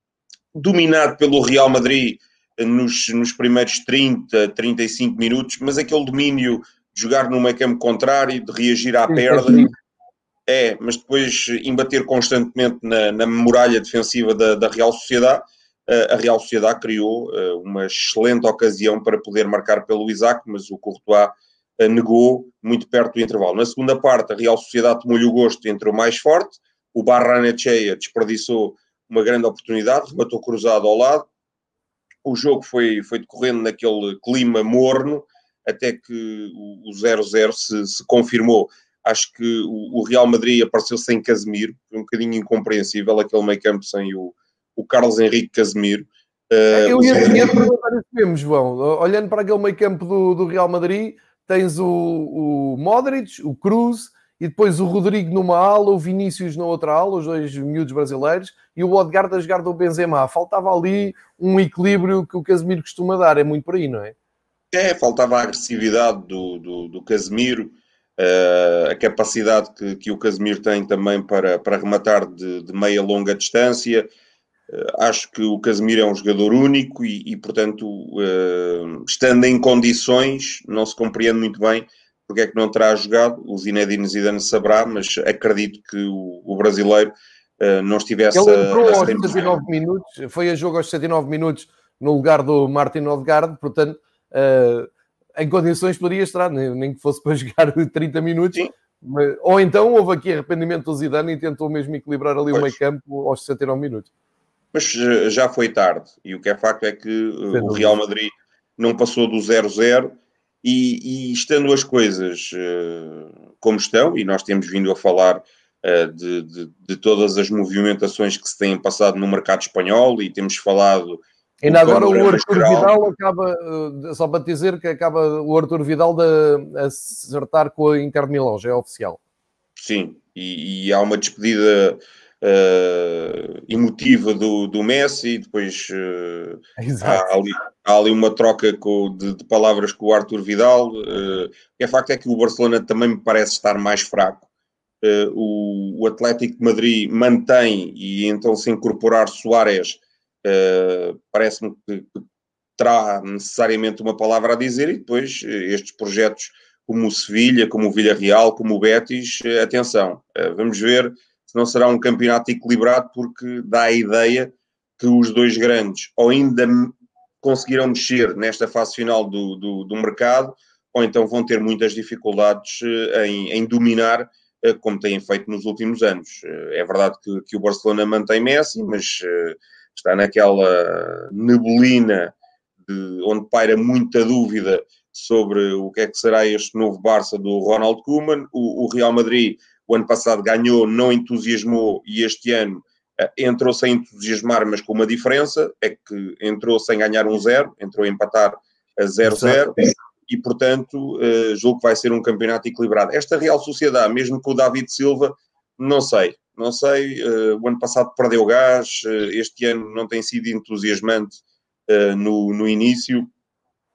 dominado pelo Real Madrid nos, nos primeiros 30, 35 minutos, mas aquele domínio de jogar no meio campo contrário, de reagir à perda, é, mas depois embater constantemente na, na muralha defensiva da, da Real Sociedade, a Real Sociedade criou eh, uma excelente ocasião para poder marcar pelo Isaac, mas o Courtois eh, negou muito perto do intervalo. Na segunda parte, a Real Sociedade tomou-lhe o gosto, entrou mais forte, o Barranechea desperdiçou uma grande oportunidade, rematou cruzado ao lado. O jogo foi, foi decorrendo naquele clima morno, até que o 0-0 se, se, confirmou. Acho que o, o, Real Madrid apareceu sem Casemiro, foi um bocadinho incompreensível aquele meio campo sem o, o Carlos Henrique Casemiro. Uh, Eu ia, ia perguntar isso mesmo, João. Olhando para aquele meio campo do, do Real Madrid, tens o, o Modric, o Cruz, e depois o Rodrigo numa ala, o Vinícius na outra ala, os dois miúdos brasileiros, e o Odegaard a jogar do Benzema. Faltava ali um equilíbrio que o Casemiro costuma dar, é muito por aí, não é? É, faltava a agressividade do, do, do Casemiro, uh, a capacidade que, que o Casemiro tem também para, para rematar de, de meia longa distância. Uh, acho que o Casemiro é um jogador único e, e portanto, uh, estando em condições, não se compreende muito bem porque é que não terá jogado, o Zinedine Zidane saberá, mas acredito que o, o brasileiro uh, não estivesse... Ele entrou a, aos 79 minutos, foi a jogo aos 79 minutos no lugar do Martin Odegaard, portanto, uh, em condições poderia estar, nem, nem, que fosse para jogar 30 minutos, mas, ou então houve aqui arrependimento do Zidane e tentou mesmo equilibrar ali pois. o meio campo aos 69 minutos. Mas eh, já foi tarde, e o que é facto é que o Real Madrid não passou do 0-0 e, e estando as coisas uh, como estão, e nós temos vindo a falar uh, de, de, de, todas as movimentações que se têm passado no mercado espanhol, e temos falado. Ainda agora o Arthur geral. Vidal acaba, uh, só para dizer que acaba o Arthur Vidal de acertar com a Inter de Milão, já é oficial. Sim, e, e há uma despedida uh, emotiva do, do Messi, depois uh, há, ali, há, ali, uma troca com, de, de, palavras com o Arthur Vidal. Uh, o facto é que o Barcelona também me parece estar mais fraco. Uh, o, o, Atlético de Madrid mantém e então se incorporar Soares parece-me que, que terá necessariamente uma palavra a dizer e depois estes projetos como o Sevilha, como o Villarreal, como o Betis, atenção, vamos ver se não será um campeonato equilibrado, porque dá a ideia que os dois grandes ou ainda conseguirão mexer nesta fase final do, do, do mercado, ou então vão ter muitas dificuldades eh, em, em, dominar, eh, como têm feito nos últimos anos. Eh, é verdade que, que o Barcelona mantém Messi, mas está naquela nebulina de, onde paira muita dúvida sobre o que é que será este novo Barça do Ronald Koeman. O, o Real Madrid o ano passado ganhou, não entusiasmou e este ano uh, entrou sem entusiasmar, mas com uma diferença, é que entrou sem ganhar um zero, entrou a empatar a 0-0 e, portanto, uh, julgo que vai ser um campeonato equilibrado. Esta Real Sociedade, mesmo com o David Silva, não sei, não sei, uh, o ano passado perdeu gás, este ano não tem sido entusiasmante no, no início,